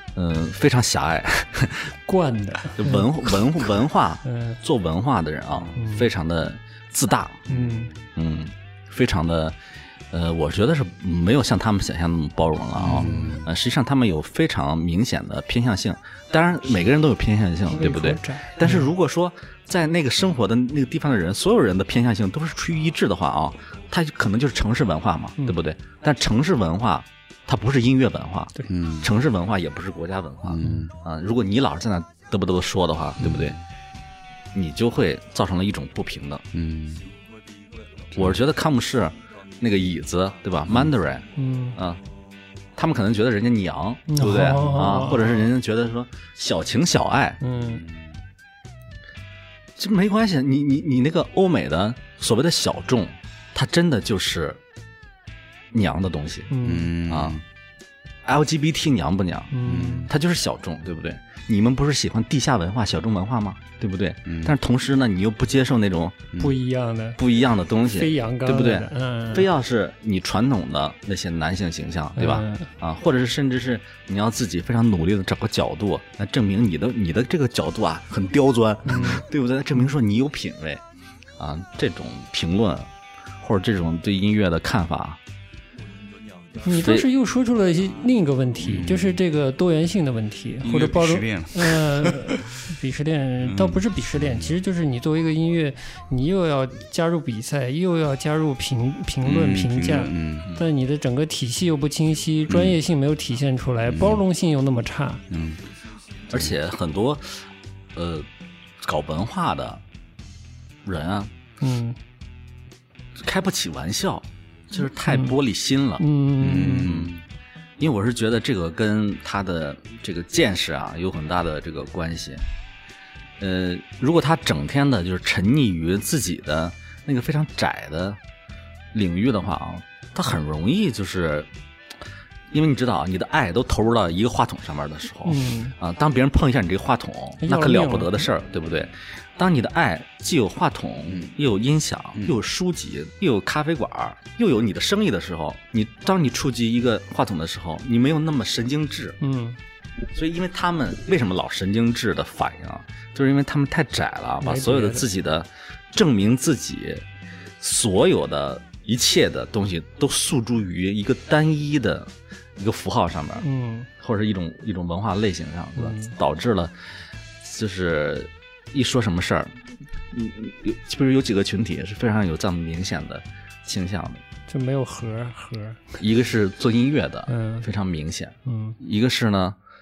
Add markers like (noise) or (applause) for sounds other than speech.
嗯、非常狭隘，惯的，就 (laughs) 文文文化嗯做文化的人啊，非常的自大，嗯嗯，非常的，呃，我觉得是没有像他们想象那么包容了啊、嗯呃，实际上他们有非常明显的偏向性，当然每个人都有偏向性，对不对胃口窄？但是如果说在那个生活的那个地方的人，所有人的偏向性都是趋于一致的话啊，它可能就是城市文化嘛，对不对？但城市文化它不是音乐文化，嗯对嗯，城市文化也不是国家文化，嗯啊，如果你老是在那嘚啵嘚啵说的话，对不对？你就会造成了一种不平等，嗯我是觉得康姆士那个椅子，对吧？Mandarin 嗯啊，他们可能觉得人家娘，对不对哦啊？或者是人家觉得说小情小爱，嗯这没关系。你你你那个欧美的所谓的小众，它真的就是娘的东西嗯嗯啊。LGBT 娘不娘？嗯它就是小众，对不对？你们不是喜欢地下文化、小众文化吗？对不对？但是同时呢，你又不接受那种不一样的，不一样的东西，飞阳刚对不对的？嗯，非要是你传统的那些男性形象，对吧？嗯啊，或者是甚至是你要自己非常努力的找个角度来证明你的你的这个角度啊很刁钻，嗯 (laughs) 对不对？证明说你有品位啊，这种评论或者这种对音乐的看法，你倒是又说出了一另一个问题，就是这个多元性的问题，音乐或者包鄙容视链。呃，鄙视链倒不是鄙视链，其实就是你作为一个音乐，你又要加入比赛，又要加入评评论、评价，嗯但你的整个体系又不清晰，专业性没有体现出来，包容性又那么差。嗯而且很多呃搞文化的人啊，嗯开不起玩笑，就是太玻璃心了。嗯嗯，因为我是觉得这个跟他的这个见识啊有很大的这个关系。呃，如果他整天的就是沉溺于自己的那个非常窄的领域的话啊，他很容易就是，因为你知道啊，你的爱都投入到一个话筒上面的时候，嗯啊，当别人碰一下你这个话筒，那可了不得的事儿，对不对？当你的爱既有话筒，嗯又有音响，又有书籍，又有咖啡馆儿，又有你的生意的时候，你当你触及一个话筒的时候，你没有那么神经质，嗯，所以因为他们为什么老神经质的反应啊，就是因为他们太窄了，没把所有的别的自己的证明自己所有的一切的东西都诉诸于一个单一的一个符号上面，嗯或者是一种一种文化类型上，对吧？导致了就是一说什么事儿，嗯，有比如有几个群体是非常有这么明显的倾向的，就没有核儿核儿。一个是做音乐的，嗯非常明显；嗯一个是呢，